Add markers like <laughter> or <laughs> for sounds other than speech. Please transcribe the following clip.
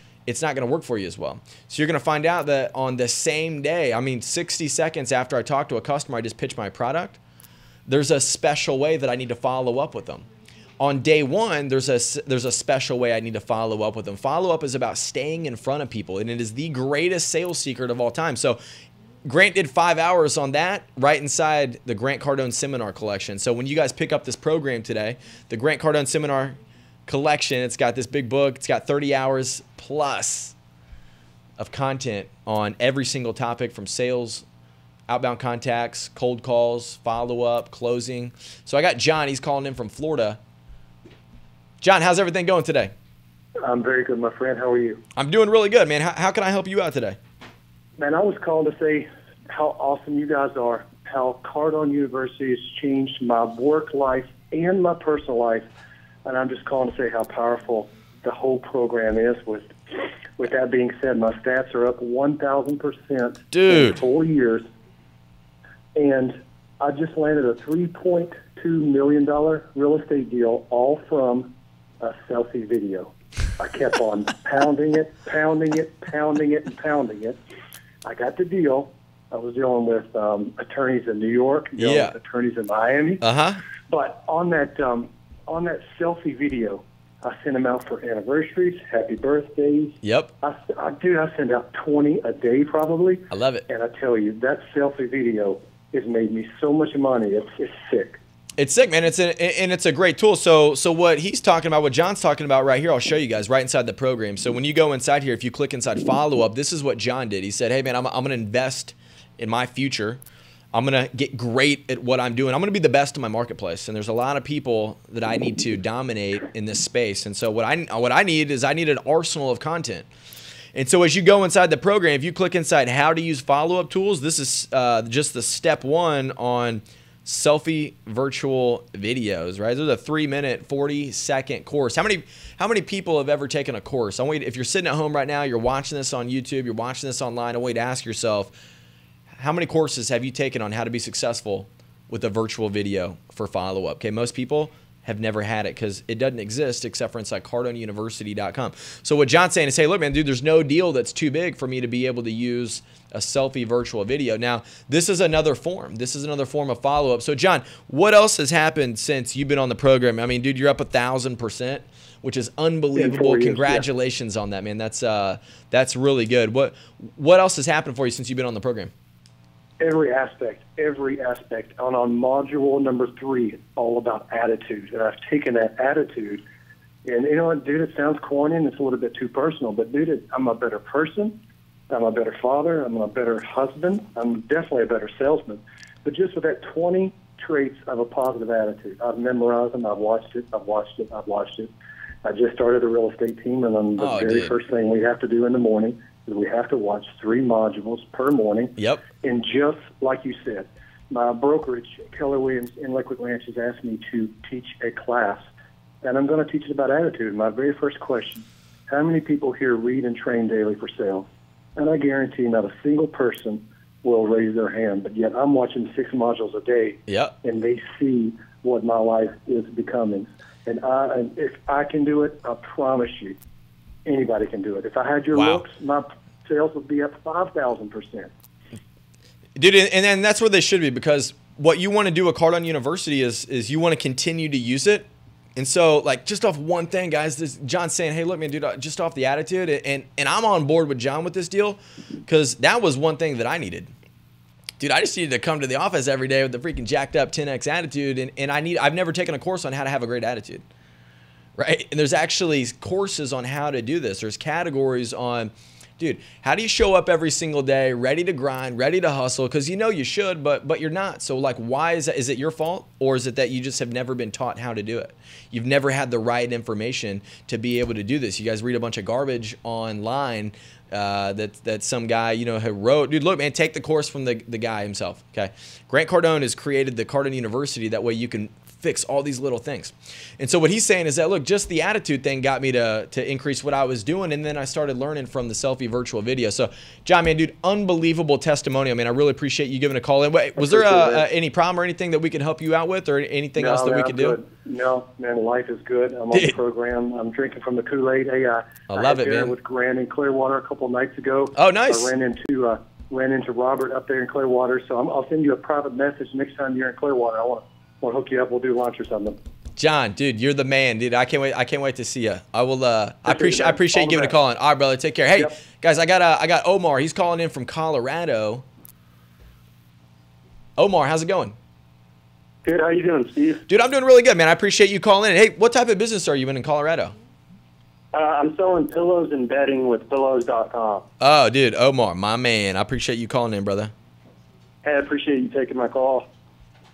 it's not going to work for you as well. So you're going to find out that on the same day, I mean, 60 seconds after I talk to a customer, I just pitch my product, there's a special way that I need to follow up with them. On day one, there's a, there's a special way I need to follow up with them. Follow up is about staying in front of people, and it is the greatest sales secret of all time. So Grant did five hours on that right inside the Grant Cardone Seminar Collection. So when you guys pick up this program today, the Grant Cardone Seminar Collection, it's got this big book. It's got 30 hours plus of content on every single topic from sales, outbound contacts, cold calls, follow up, closing. So I got John. He's calling in from Florida. John, how's everything going today? I'm very good, my friend. How are you? I'm doing really good, man. How, how can I help you out today? Man, I was calling to say how awesome you guys are, how Cardone University has changed my work life and my personal life. And I'm just calling to say how powerful the whole program is. With with that being said, my stats are up 1,000% Dude. in four years. And I just landed a $3.2 million real estate deal, all from a selfie video. I kept on <laughs> pounding it, pounding it, pounding it, and pounding it. I got the deal. I was dealing with um, attorneys in New York, dealing Yeah. with attorneys in Miami. Uh huh. But on that um, on that selfie video, I sent them out for anniversaries, happy birthdays. Yep. I, I dude, I send out twenty a day probably. I love it. And I tell you, that selfie video has made me so much money. It's it's sick. It's sick, man. It's a, and it's a great tool. So, so what he's talking about, what John's talking about right here, I'll show you guys right inside the program. So when you go inside here, if you click inside follow up, this is what John did. He said, "Hey, man, I'm, I'm going to invest in my future. I'm going to get great at what I'm doing. I'm going to be the best in my marketplace. And there's a lot of people that I need to dominate in this space. And so what I what I need is I need an arsenal of content." And so as you go inside the program, if you click inside how to use follow up tools, this is uh, just the step one on selfie virtual videos, right? There's a three minute, 40 second course. How many how many people have ever taken a course? I want if you're sitting at home right now, you're watching this on YouTube, you're watching this online, I want you to ask yourself, how many courses have you taken on how to be successful with a virtual video for follow up? Okay, most people have never had it because it doesn't exist except for inside cardoneuniversity.com. So what John's saying is, hey, look, man, dude, there's no deal that's too big for me to be able to use a selfie virtual video. Now, this is another form. This is another form of follow up. So, John, what else has happened since you've been on the program? I mean, dude, you're up a thousand percent, which is unbelievable. years, Congratulations yeah. on that, man. That's uh, that's really good. What what else has happened for you since you've been on the program? Every aspect, every aspect. And on module number three, it's all about attitude. And I've taken that attitude, and you know what, dude, it sounds corny and it's a little bit too personal, but dude, I'm a better person. I'm a better father. I'm a better husband. I'm definitely a better salesman. But just with that 20 traits of a positive attitude, I've memorized them. I've watched it. I've watched it. I've watched it. I just started a real estate team, and I'm the oh, very dude. first thing we have to do in the morning is we have to watch three modules per morning. Yep. And just like you said, my brokerage, Keller Williams in Lakewood Ranch, has asked me to teach a class, and I'm going to teach it about attitude. My very first question How many people here read and train daily for sales? And I guarantee not a single person will raise their hand, but yet I'm watching six modules a day, yep. and they see what my life is becoming. And I, and if I can do it, I promise you, anybody can do it. If I had your wow. looks, my sales would be up 5,000%. Dude, and, and that's where they should be because what you want to do at Cardone University is is you want to continue to use it. And so, like, just off one thing, guys, this John's saying, "Hey, look, man, dude, uh, just off the attitude," and and I'm on board with John with this deal because that was one thing that I needed dude, I just needed to come to the office every day with the freaking jacked up 10x attitude, and, and I need I've never taken a course on how to have a great attitude right? And there's actually courses on how to do this. There's categories on, dude, how do you show up every single day, ready to grind, ready to hustle? Because you know you should, but but you're not. So like, why is that? Is it your fault, or is it that you just have never been taught how to do it? You've never had the right information to be able to do this. You guys read a bunch of garbage online. Uh, that that some guy you know wrote. Dude, look, man, take the course from the the guy himself. Okay, Grant Cardone has created the Cardone University. That way, you can fix all these little things. And so what he's saying is that look, just the attitude thing got me to to increase what I was doing, and then I started learning from the selfie virtual video. So, John, man, dude, unbelievable testimonial. Man, I really appreciate you giving a call in. Wait, was there a, a, any problem or anything that we can help you out with, or anything no, else that man, we can do? No, man, life is good. I'm on the <laughs> program. I'm drinking from the Kool Aid. Hey, uh, I love I it, man. With Grant in Clearwater a couple nights ago. Oh, nice. I ran into. Uh, ran into Robert up there in Clearwater, so i will send you a private message next time you're in Clearwater. I want to we'll hook you up. We'll do lunch or something. John, dude, you're the man, dude. I can't wait. I can't wait to see you. I will. Uh, I appreciate. I appreciate you giving a call in. All right, brother. Take care. Hey, yep. guys, I got. Uh, I got Omar. He's calling in from Colorado. Omar, how's it going? Good. How you doing, Steve? Dude, I'm doing really good, man. I appreciate you calling in. Hey, what type of business are you in in Colorado? Uh, I'm selling pillows and bedding with pillows.com. Oh, dude, Omar, my man. I appreciate you calling in, brother. Hey, I appreciate you taking my call.